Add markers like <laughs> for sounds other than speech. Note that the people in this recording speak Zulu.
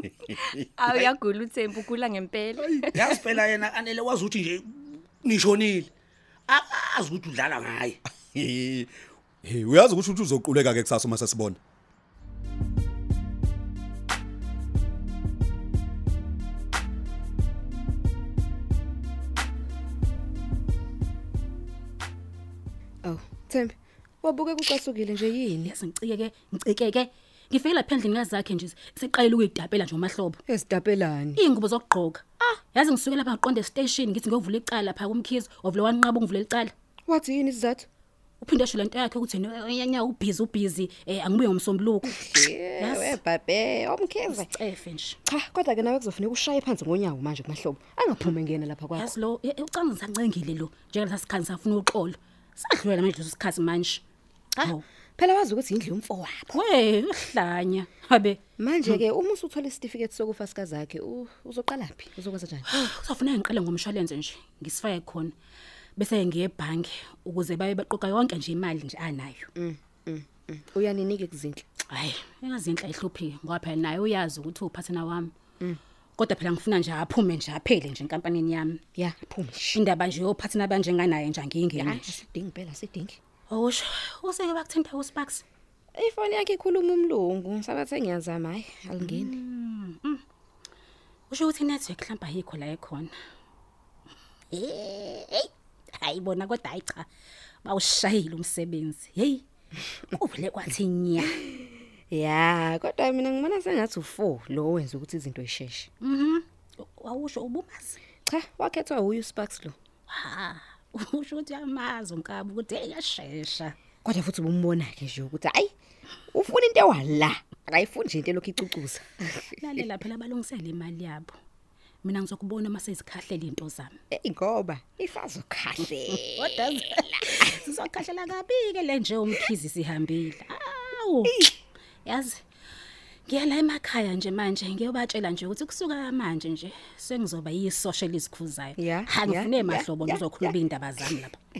awuyagula uthembu ugula ngempela yazi phela yena anele wazi ukuthi nje nishonile akazi ukuthi udlala ngaye <laughs> Hey, uyazi ukuthi uthi uzoquleka ke kusasa uma sesibona. aw thembi wabuke kucasukile nje yini yazi ngicikeke ngicikeke ngifela phendlini kazakhe nje seqalile ukuyidabela nje umahlobo esidapelani iy'ngubo zokugqoka ah yazi ngisuke lapha ngaqonda esiteshini ngithi ngiyovula icala phaa kumkhizo ovule wanqaba ungivulela icala wathi yini isizathu uphinde esho lento yakhe ukuthi nyanya ubhizi ubhizi um angibuye ngomsombuluko Yazi. ebhabhe omkheza cefe nje cha kodwa-ke nawe kuzofuneka ushaye phansi ngonyawo manje kumahlobo angaphume ngena lapha kwakho yazi lo ucanga ngisancengile lo njengalesa sikhani safuna uxolo sadlwela manje leso sikhathi manje hawu phela wazi ukuthi yindlu yomfo wakho we uhlanya abe manje-ke uma usuthola Eh, isitifiketi sokufa sikazakhe u- uzoqala phi uzokwenza njani kusafuneka ngiqale ngomshwalense nje ngisifake khona bese ngiye ebhange ukuze baye baqoqa yonke nje imali nje anayo mm, uyaninike kuzinhle hayi engazinhle ayihluphike ngoba phela naye uyazi ukuthi uphathana wami kodwa phela ngifuna nje aphume nje aphele nje enkampanini yami ya phumi shi indaba nje yophathana abanjenganaye nje angiyingeni hayi nje asidingi impela asidingi okusho useke bakuthinta usparks ifoni yakhe ikhuluma umlungu ngisabathe ngiyazama hhayi alingeni usho ukuthi inetwork mhlawumbe ayikho la ekhona hey hayi bona kodwa hayi cha bawushayile umsebenzi hey uvule kwathi nya ya kodwa mina ngibona sengathi u-four lo owenza ukuthi izinto yisheshe Mhm. wawusho ubumazi cha wakhethwa huyo usparks lo ha usho ukuthi amazi unkaba ukuthi hey yashesha kodwa futhi ubumbona-ke nje ukuthi hhayi ufuna into ewala akayifuni nje into elokhu icucuza <laughs> lalela phela balungisele imali yabo mina ngizokubona uma sezikhahlela into zami eyi ngoba isazokhahle sizokhahlela kabike le nje umkhizi sihambile awu yazi ngiyala emakhaya nje manje ngiyobatshela nje ukuthi kusuka manje nje sengizoba yisosha elizikhuzayo Ya, ha ya, ngifune ya, mahlobo ya, ngizokhuluma iy'ndaba zami lapha